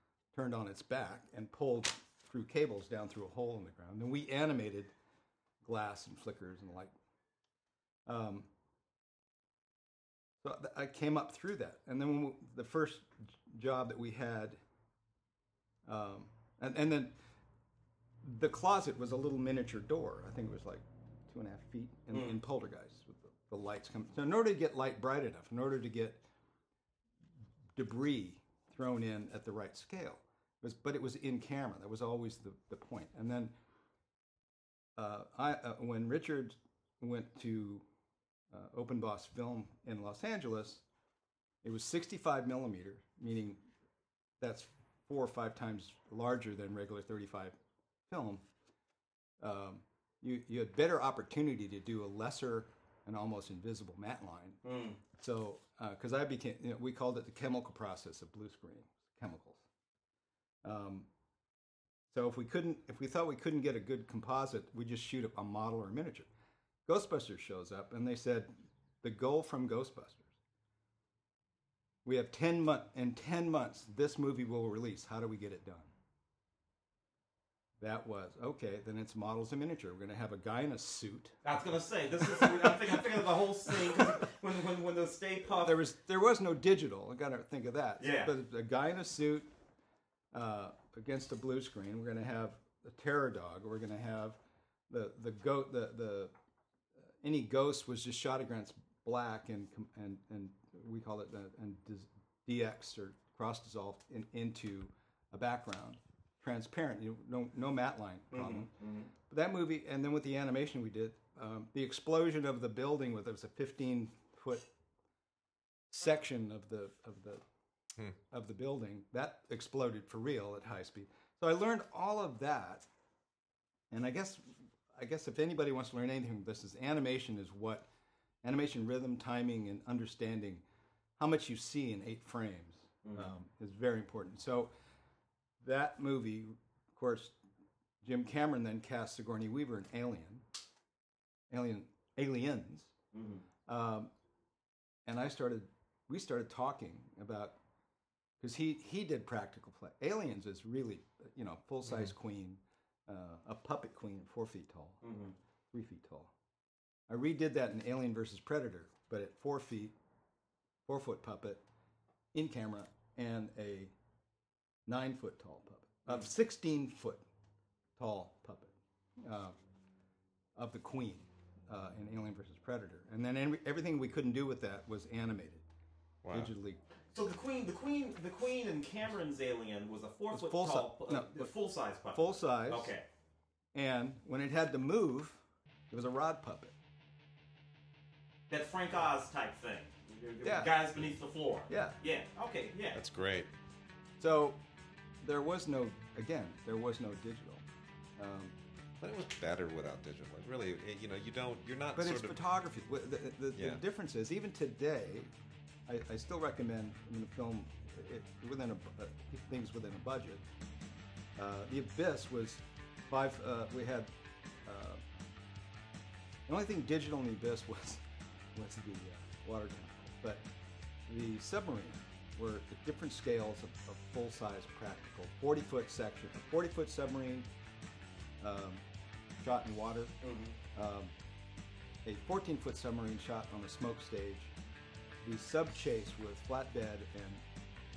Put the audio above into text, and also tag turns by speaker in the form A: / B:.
A: turned on its back and pulled through cables down through a hole in the ground. And we animated glass and flickers and light. Um, so I came up through that, and then we, the first job that we had, um, and and then the closet was a little miniature door. I think it was like two and a half feet in, in Poltergeist with the, lights coming. So in order to get light bright enough, in order to get debris thrown in at the right scale, it was but it was in camera. That was always the, the point. And then uh, I uh, when Richard went to uh, Open Boss Film in Los Angeles, it was 65 millimeter, meaning that's four or five times larger than regular 35 film. Um, you you had better opportunity to do a lesser and almost invisible matte line.
B: Mm.
A: So because I became, you know, we called it the chemical process of blue screen chemicals. Um, so if we couldn't, if we thought we couldn't get a good composite, we just shoot a model or a miniature. Ghostbusters shows up, and they said the goal from Ghostbusters. We have ten month in ten months. This movie will release. How do we get it done? That was okay. Then it's models and miniature. We're going to have a guy in a suit.
B: I was gonna say this is. I'm thinking, I'm thinking of the whole scene when when when the Stay Puft.
A: There was there was no digital. I got to think of that.
B: Yeah.
A: But a guy in a suit uh, against a blue screen. We're going to have a terror dog. We're going to have the the goat. The the uh, any ghost was just shot against black and and and we call it the, and DX or cross dissolved in, into a background, transparent. You know, no no matte line problem. But that movie, and then with the animation we did, um, the explosion of the building with it was a 15 foot section of the of the of the building that exploded for real at high speed. So I learned all of that, and I guess I guess if anybody wants to learn anything this, is animation is what animation rhythm, timing, and understanding how much you see in eight frames um, is very important. So that movie, of course, Jim Cameron then cast Sigourney Weaver in Alien, Alien, Aliens, um, and I started. We started talking about because he he did practical play. Aliens is really you know full size queen, uh, a puppet queen, four feet tall, three feet tall. I redid that in Alien versus Predator, but at four feet, four foot puppet, in camera, and a nine foot tall puppet, of sixteen foot tall puppet uh, of the queen uh, in Alien versus Predator, and then every, everything we couldn't do with that was animated,
C: Wow.
A: digitally.
B: So the queen, the queen, the queen and Cameron's Alien was a four
A: It's
B: foot
A: full si-
B: tall, uh,
A: no,
B: a full size puppet.
A: Full size.
B: Okay.
A: And when it had to move, it was a rod puppet.
B: That Frank Oz type thing. The- the
A: Yeah.
B: Guys beneath the floor.
A: Yeah.
B: Yeah. Okay. Yeah.
C: That's great.
A: So there was no again there was no digital. Um,
C: But it was better without digital. It really, it- you know, you don't, you're not
A: but
C: sort
A: it's
C: of.
A: photography. The, the, the
C: Yeah.
A: difference is even today, I, I still recommend a film it, within a uh, things within a budget. Uh, the Abyss was five. Uh, we had uh, the only thing digital in the Abyss was was the uh, water chemical, but the submarine were at different scales of, of full size practical. Forty foot section, a forty foot submarine. Um, shot in water, um, a 14 foot submarine shot on a smoke stage, the sub chase with flatbed and